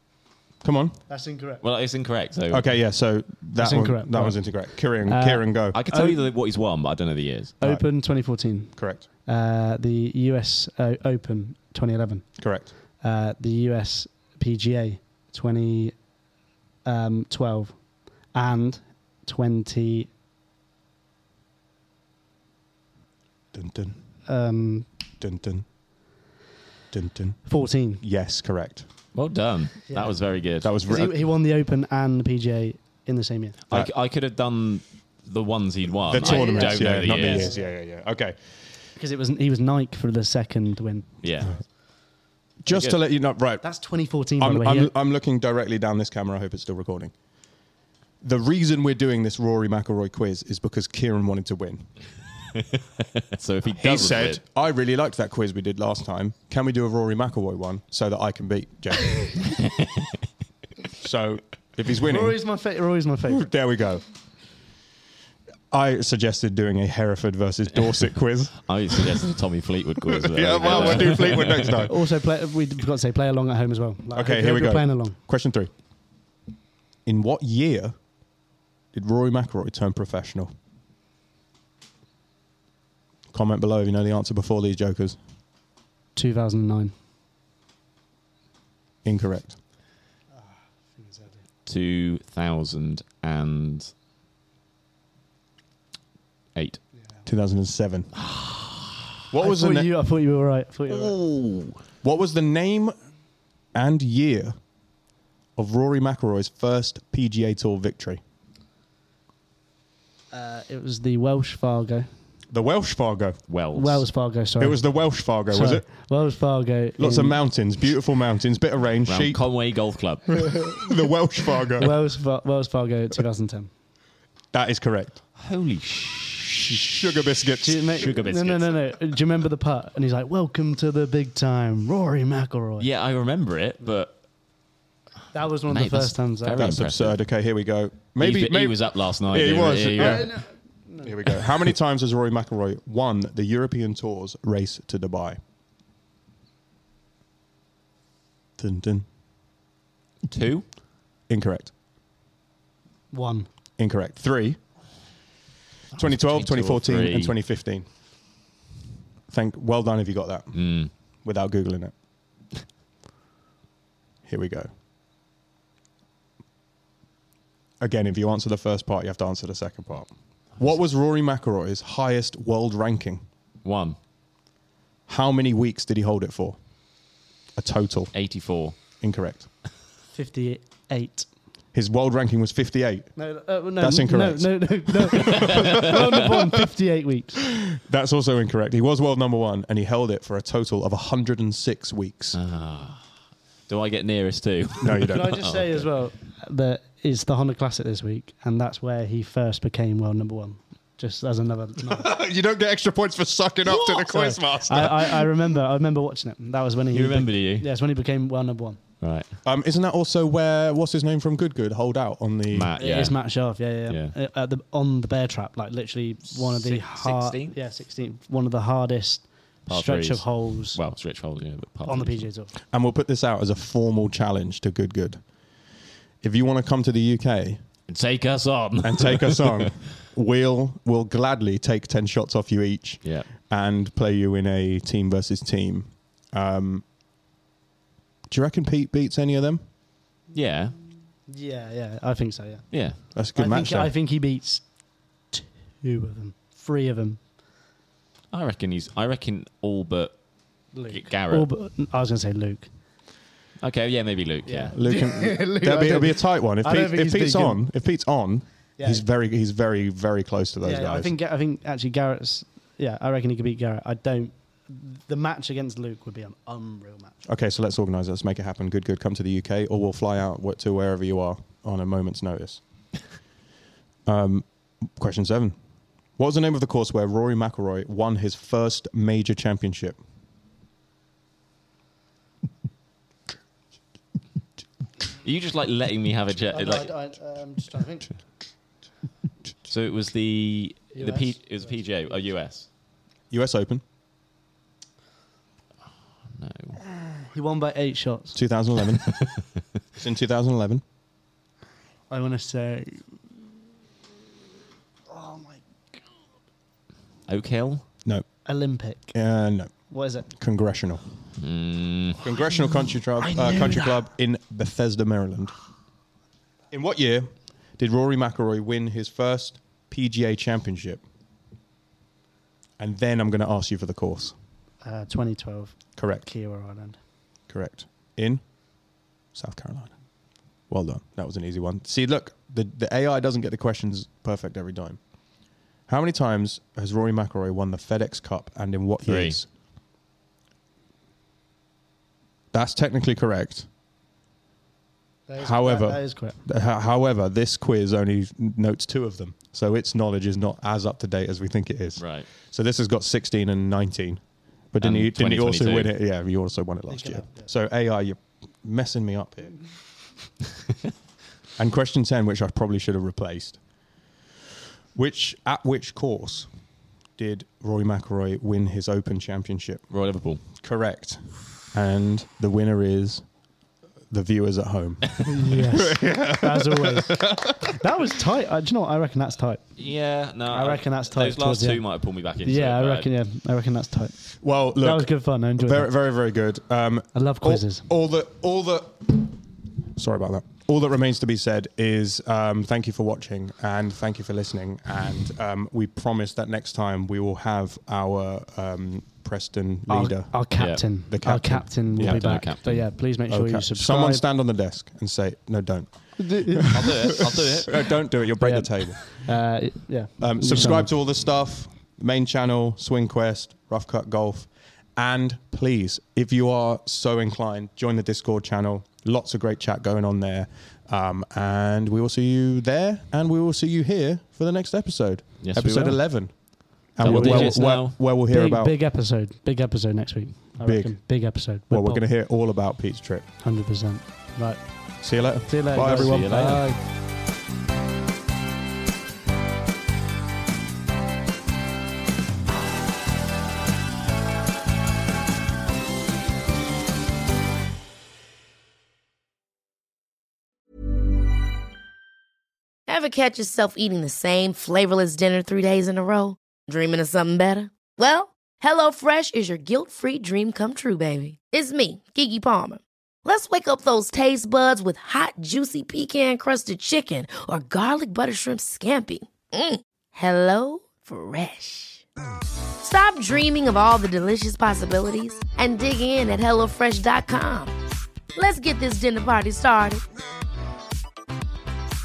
Come on. that's incorrect. Well, it's incorrect. So Okay, yeah. So that That's one, incorrect. that Right. one's incorrect. Kieran, Uh, Kieran, go. I could tell you the, what he's won, but I don't know the years. Open 2014, correct. uh, the U.S. O- Open 2011, Correct. uh, the U.S. PGA 2012, um, and 20 Dun dun um, dun dun dun dun. 14. Yes, correct. Well done. Yeah. That was very good. That was 'Cause re- He, he won the Open and the PGA in the same year. I, c- I could have done the ones he'd won. the tournaments. I don't yeah, know the not years. the years. Yeah, yeah, yeah. Okay. Because it was he was Nike for the second win. Yeah. Just to good. let you know, right? That's 2014, by the I'm, way. I'm, He- I'm looking directly down this camera. I hope it's still recording. The reason we're doing this Rory McIlroy quiz is because Kieran wanted to win. So if he, He does said, "I really liked that quiz we did last time. Can we do a Rory McIlroy one so that I can beat Jake?" so if he's winning, Rory's my favorite. Rory's my favorite. There we go. I suggested doing a Hereford versus Dorset quiz. I suggested Tommy Fleetwood quiz. but yeah, there we well, go. we'll do Fleetwood next time. also, play, we forgot to say play along at home as well. Like, I Okay, hope here we you're go. Playing along. Question three. In what year did Rory McIlroy turn professional? Comment below if you know the answer before these jokers. 2009. Incorrect. 2008. 2007. what I was the thought na- you? I thought you were right. I thought you were right. What was the name and year of Rory McIlroy's first PGA Tour victory? Uh, it was the Welsh Fargo, The Welsh Fargo. Wells. Wells Fargo. Sorry, It was the Welsh Fargo, was Sorry. it? Wells Fargo. Lots of in mountains, beautiful mountains, bit of rain, Round sheep, Conway Golf Club. the Welsh Fargo. Wells, Fa- Wells Fargo 2010. that is correct. Holy sh! Sugar biscuits. Do you make- Sugar no, no, no, no. Do you remember the putt? And he's like, "Welcome to the big time, Rory McIlroy." Yeah, I remember it, but that was one of Mate, the that's first times. I very That's impressive. absurd. Okay, here we go. maybe, Maybe, he maybe was up last night. Yeah, he dude. was. yeah. Yeah. Here we go. How many times has Rory McIlroy won the European Tours race to Dubai? Dun, dun. Two. Incorrect. one. Incorrect. Three. 2012, 2014, Three. and 2015. Thank. Well done if you got that without googling it. Here we go. Again, if you answer the first part, you have to answer the second part. What was Rory McIlroy's highest world ranking? One. How many weeks did he hold it for? A total. 84. Incorrect. 58. His world ranking was 58. No, uh, no, That's incorrect. No, no, no. no. Round of one, 58 weeks. That's also incorrect. He was world number one and he held it for a total of 106 weeks. Do I get nearest to? no, you Can don't. Uh-huh. I just Oh, say as well that it's the Honda Classic this week, and that's where he first became world number one. Just as another, another- you don't get extra points for sucking up to the quizmaster. I, I, I remember, I remember watching it. That was when he. You remember, do you? Yes, when he became world number one. Right. Um, isn't that also where what's his name from Good Good hold out on the Matt, yeah. It's Matt Sharf, yeah, yeah, yeah. Uh, At the, on the bear trap, like literally one of the Six- hard, 16? yeah, 16, one of the hardest Par stretch threes. of holes Well, it's Rich Holding. Yeah, but part on the three. PGA Tour. And we'll put this out as a formal challenge to Good Good. If you want to come to the UK Take us on. and take us on, we'll we'll gladly take ten shots off you each. Yeah. And play you in a team versus team. Um, do you reckon Pete beats any of them? Yeah. Yeah, yeah, I think so. Yeah, Yeah. That's a good I match. Think, though. I think he beats two of them, three of them. I reckon he's. I reckon all but G- Luke. Garrett. Or, but- I was going to say Luke. okay, yeah, maybe Luke. Yeah. Luke, and, Luke, that'd I be, it'll don't- be a tight one. If, I don't Pete, think if he's Pete's big in- on, if Pete's on, Yeah. he's very he's very very close to those yeah, guys. I think I think actually Garrett's. Yeah, I reckon he could beat Garrett. I don't. The match against Luke would be an unreal match. okay, so let's organise. it. Let's make it happen. Good, good. Come to the UK, or we'll fly out wh- to wherever you are on a moment's notice. um, question seven: What was the name of the course where Rory McIlroy won his first major championship? Are you just like letting me have a jet? Like, am just trying to think. so it was the the P, US. it was PGA oh US. U.S. Open, No. He won by eight shots. 2011. it's in 2011. I want to say. Oh my! Oak Hill. No, Olympic. uh, no. What is it? Congressional. Congressional Country Club, uh, Country Club in Bethesda, Maryland. In what year did Rory McIlroy win his first PGA Championship? And then I'm going to ask you for the course. Uh, 2012, Correct. Kiowa Island. Correct. In South Carolina. Well done. That was an easy one. See, look, the, the AI doesn't get the questions perfect every time. How many times has Rory McIlroy won the FedEx Cup and in what Three. years? That's technically correct. That is- However- that- that is correct. H- However, this quiz only notes two of them, so its knowledge is not as up to date as we think it is. Right. So this has got 16 and 19, but didn't And you didn't you also 2022. win it? Yeah, you also won it last can year. have- yeah. So AI, you're messing me up here. and question 10, which I probably should have replaced. Which at which course did Roy McIlroy win his Open Championship? Royal Liverpool. Correct. And the winner is the viewers at home. Yes, as always. That was tight. Uh, do you know what? I reckon that's tight. Yeah, no. I reckon that's tight Those last towards the two end. might have pulled me back into Yeah, it, I but reckon. Yeah, I reckon that's tight. well, look, that was good fun. I enjoyed it. Very, very, very good. Um, I love all- quizzes. All, the, all the. Sorry about that. All that remains to be said is um, thank you for watching and thank you for listening. And um, we promise that next time we will have our um, Preston Our- leader. Our, captain, The captain. our captain will Yeah. be Captain, our back. captain. But yeah, please make sure Okay. you subscribe. Someone stand on the desk and say, no, don't. I'll do it. I'll do it. No, don't do it. You'll break Yeah. the table. Uh, yeah. Um, You subscribe to sound- all the stuff, main channel, Swing Quest, Rough Cut Golf. And please, if you are so inclined, join the Discord channel. Lots of great chat going on there. Um, and we will see you there. And we will see you here for the next episode. Yes, we episode will. 11. Double And where, where, digits where, now. where we'll hear big, about, big episode. Big episode next week. I Big. reckon. Big episode. well, we're going to hear all about Pete's trip. hundred percent. Right. See you later. See you later. Bye, guys. everyone. See you later. Bye. Ever catch yourself eating the same flavorless dinner three days in a row? Dreaming of something better? Well, HelloFresh is your guilt free dream come true, baby. It's me, Gigi Palmer. Let's wake up those taste buds with hot, juicy pecan crusted chicken or garlic butter shrimp scampi. Mm. Hello Fresh. Stop dreaming of all the delicious possibilities and dig in at HelloFresh.com. Let's get this dinner party started.